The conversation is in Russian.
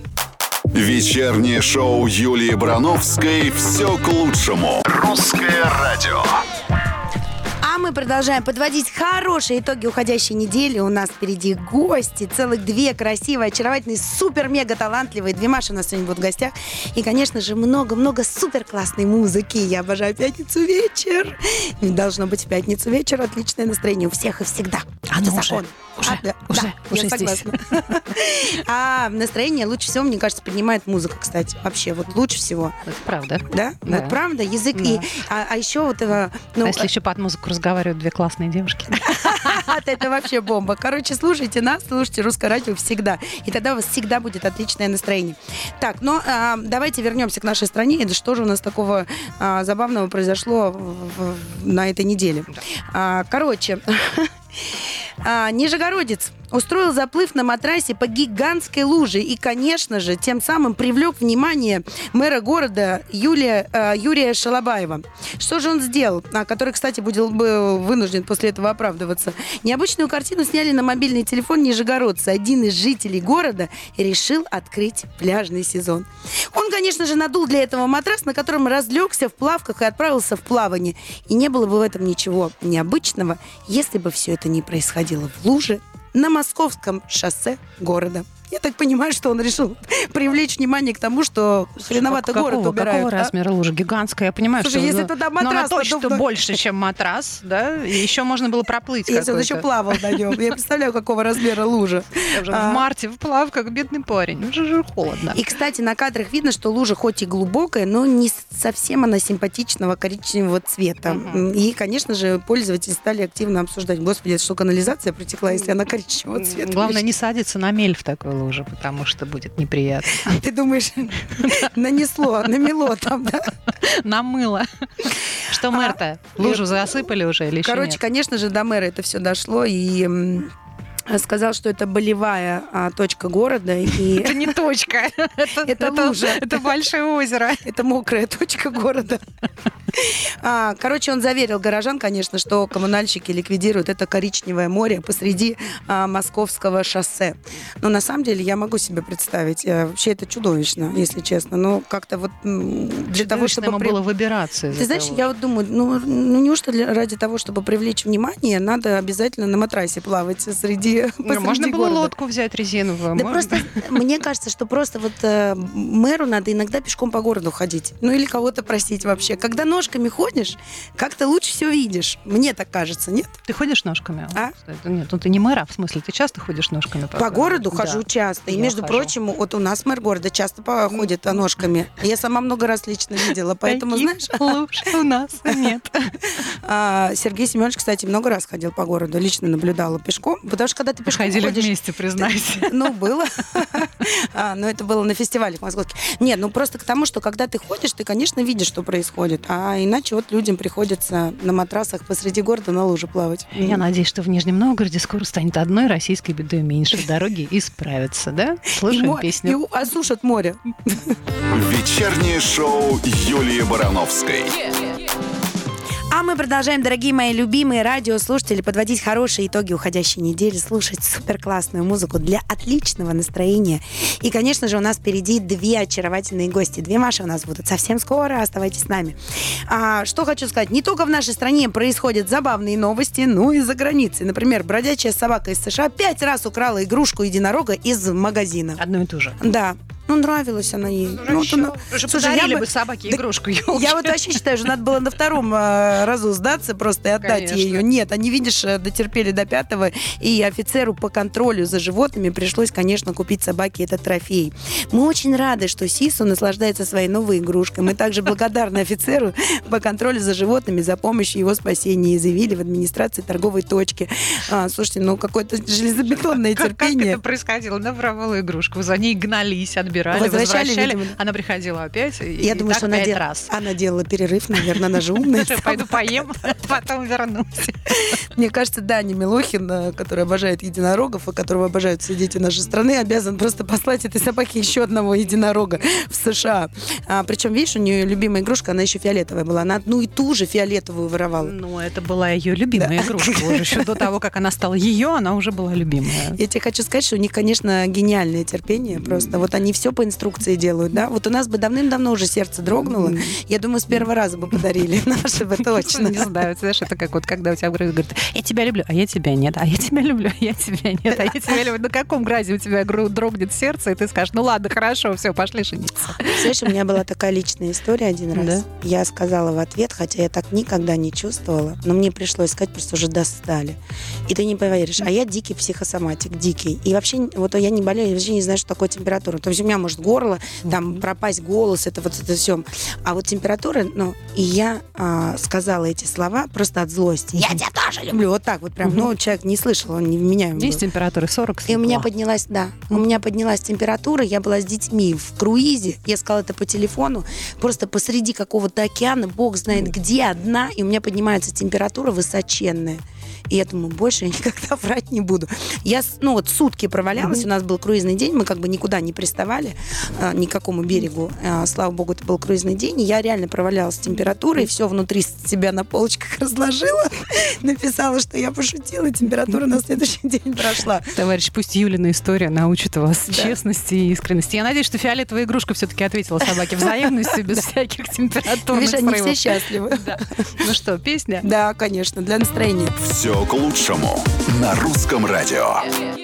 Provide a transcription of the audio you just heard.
Вечернее шоу Юлии Брановской «Все к лучшему». Русское радио. А мы продолжаем подводить хорошие итоги уходящей недели. У нас впереди гости. Целых две красивые, очаровательные, супер-мега-талантливые. Две Маши у нас сегодня будут в гостях. И, конечно же, много-много супер-классной музыки. Я обожаю пятницу вечер. И должно быть в пятницу вечер отличное настроение у всех и всегда. Это Оно А ну уже, закон. А, уже, да, уже, да, уже я здесь. согласна. А настроение лучше всего, мне кажется, поднимает музыка, кстати. Вообще, вот лучше всего. Это правда. Да? Да. Вот правда, язык и... Да. А, а еще вот... э, ну, а если еще под музыку разговаривают две классные девушки? Ха-ха, Это вообще бомба. Короче, слушайте нас, слушайте русское радио всегда. И тогда у вас всегда будет отличное настроение. Так, но а, давайте вернемся к нашей стране. И что же у нас такого а, забавного произошло в- в- на этой неделе? А, короче, а, Нижегородец устроил заплыв на матрасе по гигантской луже и, конечно же, тем самым привлек внимание мэра города Юлия, э, Юрия Шалабаева. Что же он сделал? А, который, кстати, был бы вынужден после этого оправдываться. Необычную картину сняли на мобильный телефон нижегородца. Один из жителей города решил открыть пляжный сезон. Он, конечно же, надул для этого матрас, на котором разлегся в плавках и отправился в плавание. И не было бы в этом ничего необычного, если бы все это не происходило в луже на московском шоссе города. Я так понимаю, что он решил привлечь внимание к тому, что хреновато Как- город какого- убирают. Какого а? размера лужа? Гигантская. Я понимаю, Слушай, что... если ну, туда но она матрас точно надувной. больше, чем матрас, да? И еще можно было проплыть Если он какой-то. еще плавал на нем. Я представляю, какого размера лужа. Я уже А. В марте в плавках бедный парень. Уже же холодно. И, кстати, на кадрах видно, что лужа хоть и глубокая, но не с- совсем она симпатичного коричневого цвета. Мгм. И, конечно же, пользователи стали активно обсуждать, господи, это что, канализация протекла, если она коричневого цвета? Главное не садиться на мель в такой луже, потому что будет неприятно. Ты думаешь, нанесло, намело там, да? Намыло. Что мэр-то? Лужу засыпали уже или еще А, э, Короче, нет? конечно же, до мэра это все дошло, и м, сказал, что это болевая а, точка города, и Это не точка. Это, Это лужа. Это большое озеро. это мокрая точка города. А, Короче, он заверил горожан, конечно, что коммунальщики ликвидируют это коричневое море посреди а, московского шоссе. Но на самом деле я могу себе представить, э, вообще это чудовищно, если честно. Но как-то вот м, для того, Чудовищно чтобы... ему при- было выбираться из Ты знаешь, этого. я вот думаю, ну, ну неужто для- ради того, чтобы привлечь внимание, надо обязательно на матрасе плавать среди Ну, Можно посреди было города? лодку взять резиновую. Да можно- просто мне кажется, что просто вот э, мэру надо иногда пешком по городу ходить. Ну или кого-то просить вообще. Когда ножками ходишь, как-то лучше все видишь. Мне так кажется, нет? Ты ходишь ножками? А? Кстати, Нет, ну ты не мэра, в смысле, ты часто ходишь ножками? По городу хожу Э, Да. часто. И, я между хожу. прочим, вот у нас мэр города часто по- ходит э, ножками. Я сама много раз лично видела. Поэтому, Таких знаешь, луж у нас нет. а, Сергей Семенович, кстати, много раз ходил по городу. Лично наблюдала пешком. Потому что когда ты пешком Ходили ходишь, вместе, признайся. Ну, было. А, Но это было на фестивале в Московке. Нет, ну просто к тому, что когда ты ходишь, ты, конечно, видишь, что происходит. А иначе вот людям приходится на матрасах посреди города на луже плавать. Я М. надеюсь, что в Нижнем Новгороде скоро станет одной российской бедой меньше. Дороги исправятся, да? И Слушаем мо- и песню. у- осушат море. Вечернее шоу Юлии Барановской. А мы продолжаем, дорогие мои любимые радиослушатели, подводить хорошие итоги уходящей недели, слушать супер классную музыку для отличного настроения. И, конечно же, у нас впереди две очаровательные гости. Две Маши у нас будут совсем скоро. Оставайтесь с нами. А, что хочу сказать. Не только в нашей стране происходят забавные новости, но и за границей. Например, бродячая собака из США пять раз украла игрушку единорога из магазина. Одно и то же. Да. Ну, нравилась она ей. Ну, вот она- Слушай, я подарили бы- бы собаке Да- игрушку, я вот вообще считаю, что надо было на втором э, разу сдаться просто и отдать Конечно. ей ее. Нет, они, видишь, э, дотерпели до пятого, и офицеру по контролю за животными пришлось, конечно, купить собаке этот трофей. Мы очень рады, что Сису наслаждается своей новой игрушкой. Мы также благодарны офицеру по контролю за животными за помощь в его спасении и заявили в администрации торговой точки. А, слушайте, ну какое-то железобетонное Как, как это терпение. происходило? Она воровала игрушку, за ней гнались, отбирали, Возвращали, возвращали. видимо, Она приходила опять. и- Я и думаю, так что она пять дел- раз. она делала перерыв, наверное, она же умная. Пойду поем, потом вернусь. Мне кажется, Даня Милохин, э, который обожает единорогов, и которого обожают все дети нашей страны, обязан просто послать этой собаке еще одного единорога в США. А, причем, видишь, у нее любимая игрушка, она еще фиолетовая была. Она одну и ту же фиолетовую воровала. Ну, это была ее любимая игрушка. Уже еще до того, как она стала ее, она уже была любимая. Я тебе хочу сказать, что у них, конечно, гениальное терпение просто. Вот они все по инструкции делают, да? Вот у нас бы давным-давно уже сердце дрогнуло. Я думаю, с первого раза бы подарили. Наши бы точно. Не знаю, ты знаешь, это как вот когда у тебя говорят, говорят, я тебя люблю, а я тебя нет, а я тебя люблю, а я тебя нет, а я тебя люблю. На каком гразе у тебя гру- дрогнет сердце, и ты скажешь, ну ладно, хорошо, все, пошли жениться. Знаешь, у меня была такая личная история один раз. Да? Я сказала в ответ, хотя я так никогда не чувствовала, но мне пришлось сказать, просто уже достали. И ты не поверишь, а я дикий психосоматик, дикий. И вообще, вот я не болею, я вообще не знаю, что такое температура. То есть у меня может горло, там пропасть голос, это вот это все. А вот температура, ну, и я а, сказала эти слова просто от злости. Я тебя тоже люблю. Вот так вот прям. Ну, человек не слышал, он не вменяемый был. Есть температуры 40, И у меня слепла. поднялась, да, у меня поднялась температура, я была с детьми в круизе, я сказала это по телефону, просто посреди какого-то океана, бог знает где, одна, и у меня поднимается температура высоченная. И я думаю, больше я никогда врать не буду. Я, с- ну вот, сутки провалялась, у нас был круизный день, мы как бы никуда не приставали, э, ни к какому берегу. Э, Слава богу, это был круизный день, и я реально провалялась с температурой, все внутри себя на полочках разложила, написала, что я пошутила, и температура на следующий день прошла. Товарищ, пусть Юлина история научит вас Да. честности и искренности. Я надеюсь, что фиолетовая игрушка все-таки ответила собаке взаимностью без всяких температурных Видишь, они все срывов. счастливы. Да. Ну что, песня? Да, конечно, для настроения. Все к лучшему на русском радио.